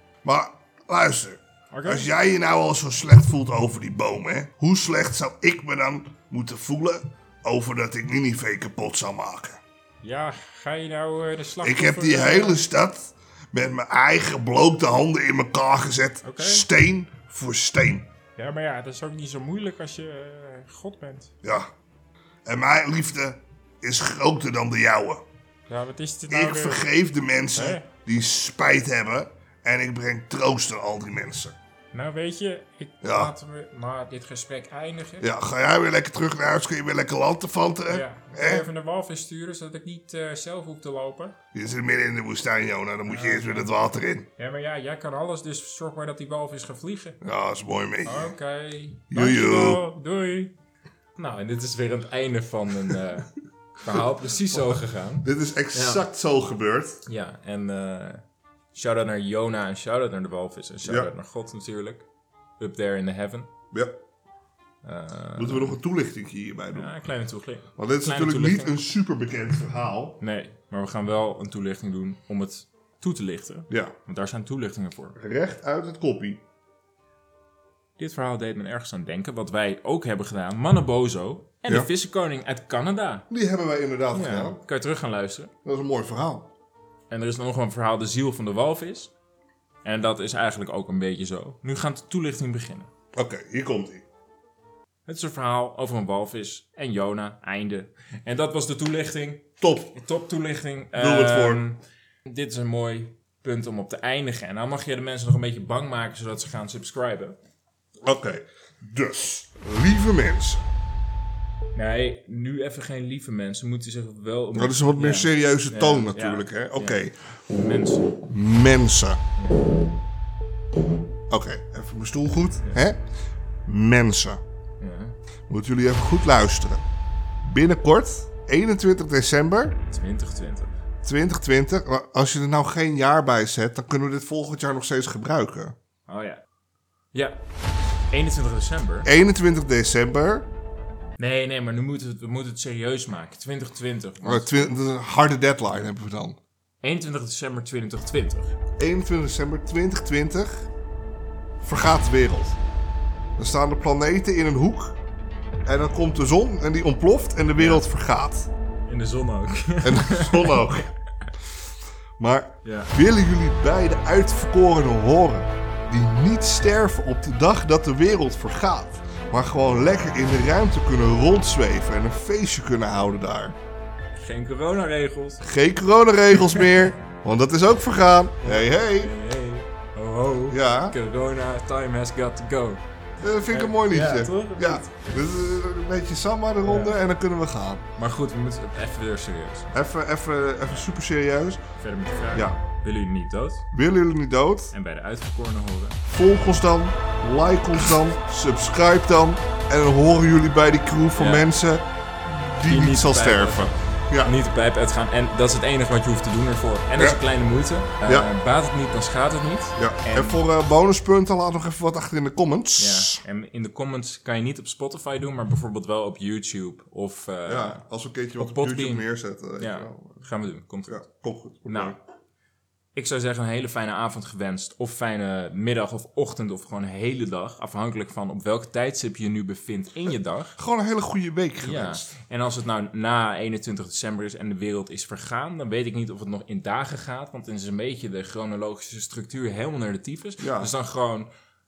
Maar luister, Oké. als jij je nou al zo slecht voelt over die boom, hè, hoe slecht zou ik me dan moeten voelen over dat ik Ninive kapot zou maken? Ja, ga je nou eh, de slag... Ik heb die hele stad met mijn eigen blote handen in elkaar gezet, Oké. steen voor steen. Ja, maar ja, dat is ook niet zo moeilijk als je eh, God bent. Ja. En mijn liefde is groter dan de jouwe. Ja, wat is dit nou Ik weer? vergeef de mensen Hè? die spijt hebben en ik breng troost aan al die mensen. Nou, weet je, ik... Ja. laten we maar dit gesprek eindigen. Ja, ga jij weer lekker terug naar huis, kun je weer lekker lantefanten. Ja, ik ga hè? even de walvis sturen, zodat ik niet eh, zelf hoef te lopen. Je zit midden in de woestijn, Jona, dan moet je eerst weer het water in. Ja, maar ja, jij kan alles, dus zorg maar dat die walvis gaat vliegen. Ja, dat is mooi mee. Oké, Joejoe. dankjewel, doei. Nou, en dit is weer het einde van een eh, verhaal. Precies zo gegaan. Dit is exact zo gebeurd. Ja, en eh shout-out naar Jona en shout-out naar de walvis. En shout-out Ja. naar God natuurlijk. Up there in the heaven. Ja. Eh, Moeten we nog een toelichting hierbij doen? ja, Ah, een kleine toelichting. Want dit is Kleine natuurlijk niet toelichting. een superbekend verhaal. Nee, maar we gaan wel een toelichting doen om het toe te lichten. Ja, Want daar zijn toelichtingen voor. recht uit het koppie. Dit verhaal deed me ergens aan denken, wat wij ook hebben gedaan. Mannebozo en Ja. de vissenkoning uit Canada. Die hebben wij inderdaad Ja, gedaan. kan je terug gaan luisteren. Dat is een mooi verhaal. En er is nog een verhaal, de ziel van de walvis. En dat is eigenlijk ook een beetje zo. Nu gaat de toelichting beginnen. Oké, hier komt hij. Het is een verhaal over een walvis en Jona, einde. En dat was de toelichting. Top. Top toelichting. Doe het voor. Ehm. Dit is een mooi punt om op te eindigen. En dan mag je de mensen nog een beetje bang maken, zodat ze gaan subscriben. Oké, dus, lieve mensen. Nee, nu even geen lieve mensen. Moeten zich wel... Dat is een wat meer Ja. serieuze toon Ja, natuurlijk, ja, hè? Oké, Mensen. mensen. Oké, even mijn stoel goed, hè? Mensen. Ja. Moeten jullie even goed luisteren. Binnenkort, 21 december 2020. 2020. maar Als je er nou geen jaar bij zet, dan kunnen we dit volgend jaar nog steeds gebruiken. Oh ja. Ja. 21 december. 21 december. Nee, nee, maar nu moeten we het, we moeten het serieus maken. 2020. oh, want twi- dat is een harde deadline hebben we dan. 21 december 2020. 21 december 2020 vergaat de wereld. Dan staan de planeten in een hoek. En dan komt de zon en die ontploft en de wereld vergaat. In de zon ook. En de zon ook. Maar Ja. willen jullie beide uitverkorenen horen? Die niet sterven op de dag dat de wereld vergaat. Maar gewoon lekker in de ruimte kunnen rondzweven en een feestje kunnen houden daar. Geen coronaregels. Geen coronaregels meer, want dat is ook vergaan. Hey hey. Hey, ho ho. Ja. Corona, time has got to go. Eh, vind ik een mooi liedje. Ja, toch? Ja. Dus, eh, een beetje samba eronder en dan kunnen we gaan. Maar goed, we moeten het even weer serieus. Even, even, even super serieus. Verder met de vraag. Ja. Willen jullie niet dood? Willen jullie niet dood? En bij de uitverkorenen horen. Volg ons dan, like ons dan, subscribe dan. En dan horen jullie bij die crew van Ja. mensen die, niet, niet zal bij- sterven. Ja. Niet de pijp uitgaan. En dat is het enige wat je hoeft te doen ervoor. En dat is Ja. een kleine moeite. Eh, Ja. Baat het niet, dan schaadt het niet. Ja. En, voor eh, bonuspunten laat nog even wat achter in de comments. Ja, en in de comments kan je niet op Spotify doen, maar bijvoorbeeld wel op YouTube. Of eh, Ja, als we een keertje wat Op op Podbean. YouTube neerzetten. weet je ja, wel. gaan we doen. Komt goed. ja, kom goed. Nou, Ik zou zeggen een hele fijne avond gewenst. Of fijne middag of ochtend of gewoon een hele dag. Afhankelijk van op welk tijdstip je je nu bevindt in je dag. Gewoon een hele goede week Ja. gewenst. En als het nou na 21 december is en de wereld is vergaan, dan weet ik niet of het nog in dagen gaat. Want dan is een beetje de chronologische structuur helemaal naar de tyfus. Ja. Dus dan gewoon